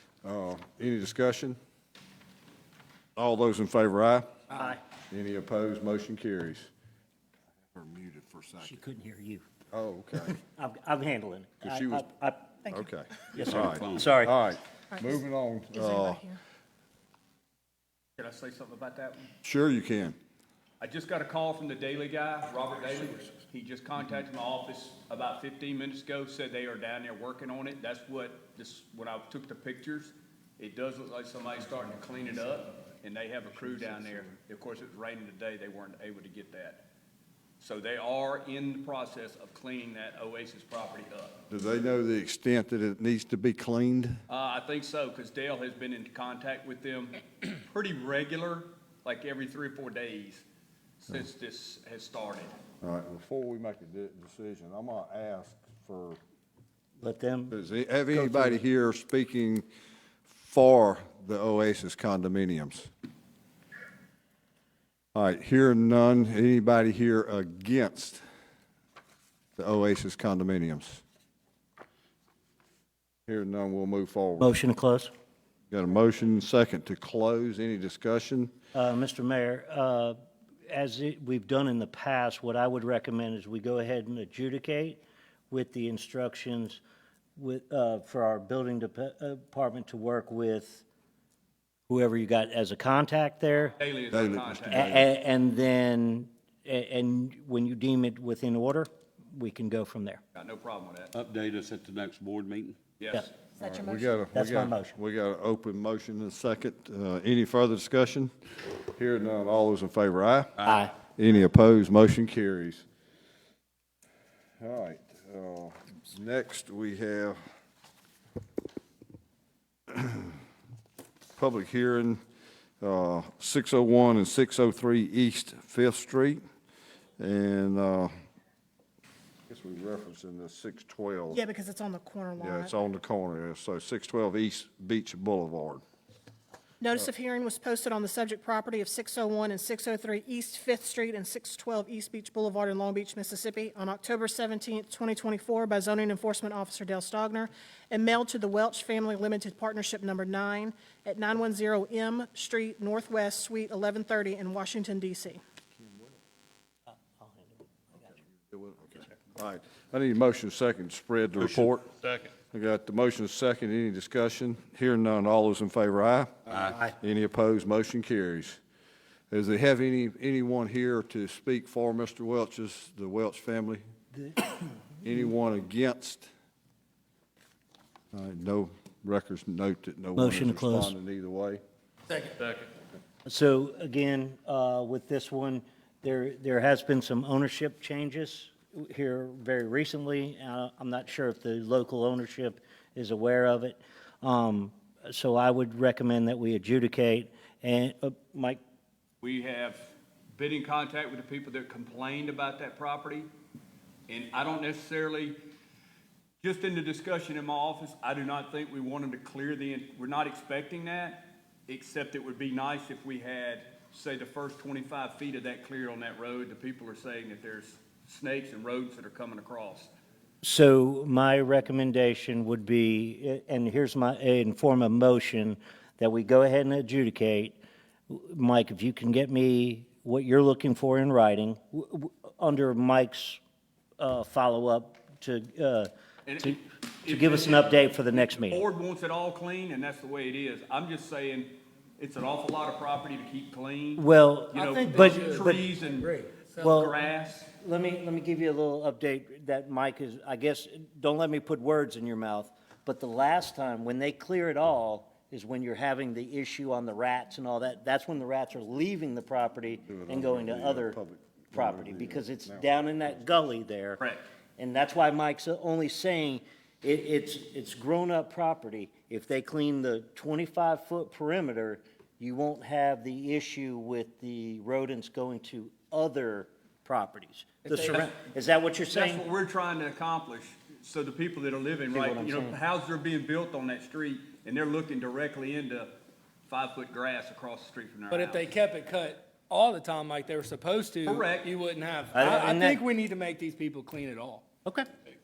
Uh, Any discussion? All those in favor, aye? Aye. Any opposed, motion carries. Her muted for a She second. couldn't hear you. Oh, okay, I'm, I'm handling it. 'Cause she was- I- I- okay. Yes, All right. I- Sorry. All right, moving on. Is anybody Uh, here? Can I say something about that one? Sure you can. I just got a call from the Daily guy, Robert Daly. He just contacted my office about fifteen minutes ago, said they are down there working on it. That's what, this, when I took the pictures, it does look like somebody's starting to clean it up, and they have a crew down there. Of course, it was raining today, they weren't able to get that. So they are in the process of cleaning that Oasis property up. Do they know the extent that it needs to be cleaned? Uh, I think so, because Dale has been in contact with them pretty regular, like every three or four days since this has started. All right, before we make a de- decision, I'm gonna ask for, Let them, does, it- have anybody here speaking for the Oasis condominiums? All right, hearing none, anybody here against the Oasis condominiums? Hearing none, we'll move forward. motion to close. Got a motion, second to close, any discussion? Uh, Mr. Mayor, uh, as it- we've done in the past, what I would recommend is we go ahead and adjudicate with the instructions with, uh, for our building dep- department to work with whoever you got as a contact there. Daily is in Daily, Mr. A- contact. a- And then, a- and when you deem it within order, we can go from there. Got no problem with that. update us at the next board meeting? Yes. Is that your We motion? got a. That's my motion. We got an open motion and a second. Uh, Any further discussion? Hearing none, all those in favor, aye? Aye. Any opposed, motion carries. All right, uh, next we have public hearing, uh, 601 and 603 East Fifth Street. And uh, I guess we referencing the 612. Yeah, because it's on the corner Yeah, it's lot. on the corner, yeah, so 612 East Beach Boulevard. Notice of hearing was posted on the subject property of 601 and 603 East Fifth Street and 612 East Beach Boulevard in Long Beach, Mississippi, on October 17, 2024, by zoning enforcement officer Dale Stogner, and mailed to the Welch Family Limited Partnership Number 9 at 910 M Street Northwest, Suite 1130 in Washington, D.C. All right, I need a motion second, to spread the report. Second. I got the motion second, any discussion? Hearing none, all those in favor, aye? Aye. Any opposed, motion carries. Does they have any, anyone here to speak for Mr. Welch's, the Welch family? Anyone against? All right, no records note that no one is Motion to close. responding either way. So again, uh, with this one, there, there has been some ownership changes here very recently. Uh, I'm not sure if the local ownership is aware of it. Um, So I would recommend that we adjudicate and, uh, Mike, We have been in contact with the people that complained about that property, and I don't necessarily, just in the discussion in my office, I do not think we want them to clear the, we're not expecting that, except it would be nice if we had, say, the first twenty-five feet of that cleared on that road. The people are saying that there's snakes and rodents that are coming across. So my recommendation would be, eh, and here's my, in form of motion, that we go ahead and adjudicate. Mike, if you can get me what you're looking for in writing, w- w- under Mike's uh, follow-up to, uh, And to it- to if- give us an update for the next meeting. Board wants it all clean, and that's the way it is. I'm just saying, it's an awful lot of property to keep clean. Well, You know, but, but, trees and Well- grass. let me, let me give you a little update that Mike is, I guess, don't let me put words in your mouth, but the last time, when they clear it all, is when you're having the issue on the rats and all that, that's when the rats are leaving the property and going to other property, because it's down in that gully there. Correct. And that's why Mike's only saying, it, it's, it's grown-up property. If they clean the twenty-five foot perimeter, you won't have the issue with the rodents going to other properties. The surra- is that what you're That's saying? what we're trying to accomplish, so the people that are living, See what right, I'm you know, saying? houses are being built on that street, and they're looking directly into five-foot grass across the street from their house. But if they kept it cut all the time like they were supposed to, Correct. you wouldn't have. I- I, I and that- think we need to make these people clean it all. Okay.